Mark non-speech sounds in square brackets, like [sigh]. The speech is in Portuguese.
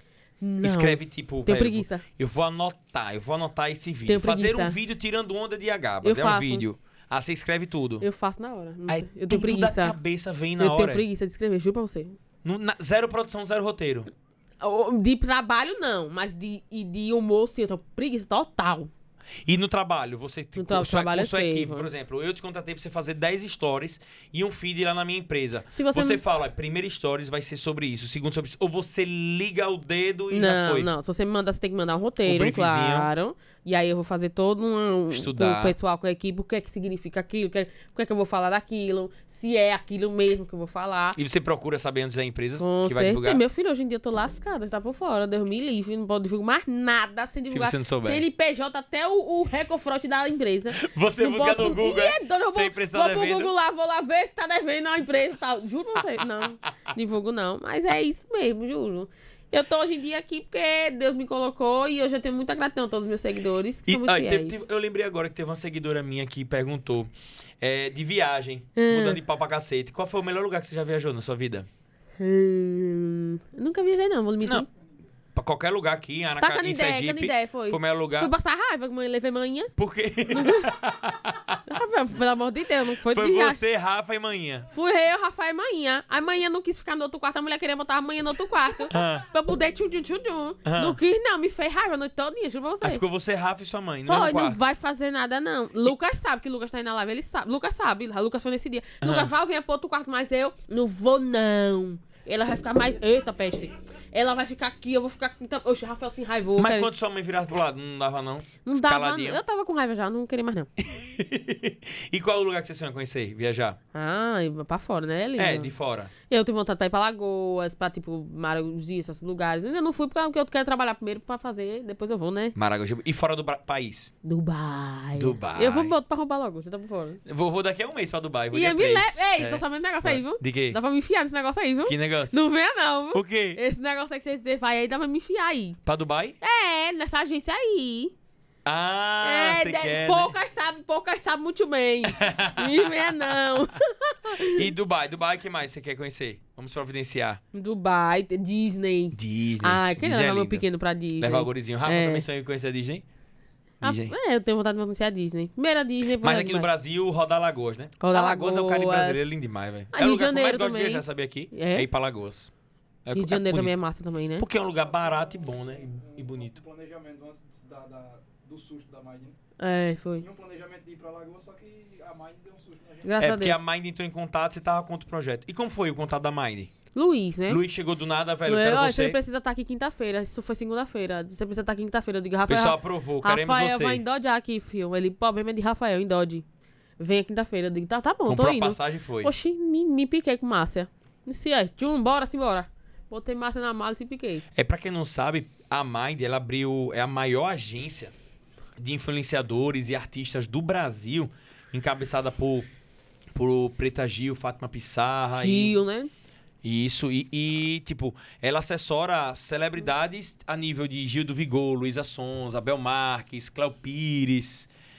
Não. Escreve, tipo... Tenho pera, preguiça. Eu vou, eu vou anotar, eu vou anotar esse vídeo. Tenho Fazer um preguiça. vídeo tirando onda de Agabas. Eu é um faço. vídeo. Ah, você escreve tudo. Eu faço na hora. Não Aí tem- eu tenho tudo da preguiça. cabeça vem na Eu tenho hora. preguiça de escrever, juro pra você. No- na- zero produção, zero roteiro. Oh, De trabalho, não, mas de, e de humor, sim, eu tô preguiça total. E no trabalho, você tipo, tra- sua, trabalho é com eu sua sei, equipe, por Vans. exemplo, eu te contratei pra você fazer 10 stories e um feed lá na minha empresa. Se você não- fala, primeiro stories vai ser sobre isso, segundo sobre isso. Ou você liga o dedo e já Não, foi. não. Se você me mandar, você tem que mandar um Um roteiro, briefzinho. claro. E aí eu vou fazer todo um... um- Estudar. Com o pessoal, com a equipe, o que é que significa aquilo, o que é, o que é que eu vou falar daquilo, se é aquilo mesmo que eu vou falar. E você procura saber antes da empresa Com que vai divulgar. certeza. Meu filho, hoje em dia eu tô lascada, tá por fora. Deus me livre, não pode divulgar mais nada sem divulgar. você não souber. CNPJ até o, o recofrote da empresa. [laughs] Você Não busca boto- no Google. Ih, é doido, eu se a vou, empresa vou tá pro devendo. Google lá, vou lá ver se tá devendo a empresa e tal. Juro não sei. Não, divulgo não. Mas é isso mesmo, juro. Eu tô hoje em dia aqui porque Deus me colocou e eu já tenho muita gratidão a todos os meus seguidores, que é E, são muito ah, e teve- fiéis. teve- eu lembrei agora que teve uma seguidora minha que perguntou é, de viagem, Ah. mudando de pau pra cacete. Qual foi o melhor lugar que você já viajou na sua vida? Hum, nunca viajei não, vou limitar. Não. Pra qualquer lugar aqui, Pra Aracaju, em Canidé, Sergipe. Canidé, foi. Foi o melhor lugar. Fui passar raiva, que mãe- levei manhã. Porque Ah, velho, Pelo amor de Deus, não [laughs] foi, foi de viagem. você, Rafa e Manhã. Fui eu, Rafael e Manhã. A Manhã não quis ficar no outro quarto, a mulher queria botar a Manhã no outro quarto. Ah. Pra eu poder tchum tchum tchum tchum. Ah. Não quis não, me fez raiva a noite toda, juro pra você. Aí ficou você, Rafa e sua mãe. No Foi, mesmo não quarto. vai fazer nada, não. Lucas sabe que Lucas tá aí na live, ele sabe. Lucas sabe, Lucas foi nesse dia. Lucas vai vir pro outro quarto, mas eu não vou, não. Ela vai ficar mais. Eita, peste. Ela vai ficar aqui, eu vou ficar aqui. Então... Oxe, Rafael se enraivou. Mas cara. quando sua mãe virasse pro lado, não dava não? Não dava. Caladinha. Eu tava com raiva já, não queria mais, não. [laughs] e qual o lugar que você sonha conhecer, viajar? Ai, pra fora, né, Elisa? É, de fora. Eu tenho vontade pra ir pra Lagoas, pra, tipo, Maragogi, esses lugares. Ainda não fui porque é eu quero trabalhar primeiro pra fazer, depois eu vou, né? Maragogi. E fora do bra- país? Dubai. Dubai. Eu vou botar pra roubar logo, você tá por fora. Eu Vou, vou daqui a um mês pra Dubai. Vou E dia eu me três. levo. Ei, É. tô sabendo um negócio aí, viu? De quê? Dá pra me enfiar nesse negócio aí, viu? Que negócio? Não venha, não, viu? O quê? Esse negócio aí que vocês vai aí, dá pra me enfiar aí. Pra Dubai? É, nessa agência aí. Ah, é, você de- quer, né? poucas sabem, poucas sabem [laughs] muito bem. Me venha, não. E Dubai? Dubai, o que mais você quer conhecer? Vamos providenciar. Dubai, Disney. Disney. Ah, Disney quem levar é meu lindo. pequeno pra Disney? Levar o gorizinho. Rafa, É. também sonha em conhecer a Disney? Ah, Disney. é, eu tenho vontade de anunciar a Disney. Primeiro a Disney, depois Mas a aqui no Dubai. Brasil, rodar Lagoas, né? Rodar Alagoas é o Caribe Lagoas. brasileiro, é lindo demais, velho. Ah, É o Rio de lugar que eu mais Janeiro gosto de também. viajar, sabe aqui? É? É, ir pra Lagoas. É- Rio de é Janeiro também é bonito. massa também, né? Porque é um lugar barato e bom, né? E- E Um bonito. planejamento antes da, da- do susto da Mind. É, foi. Tinha um planejamento de ir pra Lagoa, só que a Mind deu um susto na gente. Graças É a porque Deus. a Mind entrou em contato, você tava contra o projeto. E como foi o contato da Mind? Luiz, né? Luiz chegou do nada, velho, eu Luiz, quero olha, você. você precisa estar aqui quinta-feira. Isso foi segunda-feira. Você precisa estar aqui quinta-feira. Eu digo, O Rafael, pessoal aprovou, queremos Rafael você. vai em Dodge aqui, filho. Ele, problema é de Rafael, em Dodge. Vem quinta-feira. Eu digo, tá, tá bom, Comprou tô a indo. passagem e foi. Oxi, me, me piquei com Márcia. Disse, é, tchum, bora, simbora. Botei Márcia na mala e se piquei. É pra quem não sabe, a Mind ela abriu é a maior agência de influenciadores e artistas do Brasil, encabeçada por por Preta Gil, Fátima Pissarra e- Gil, né? e isso e, e, tipo, ela assessora celebridades a nível de Gil do Vigor, Luísa Sons, Abel Marques, Cléo Pires,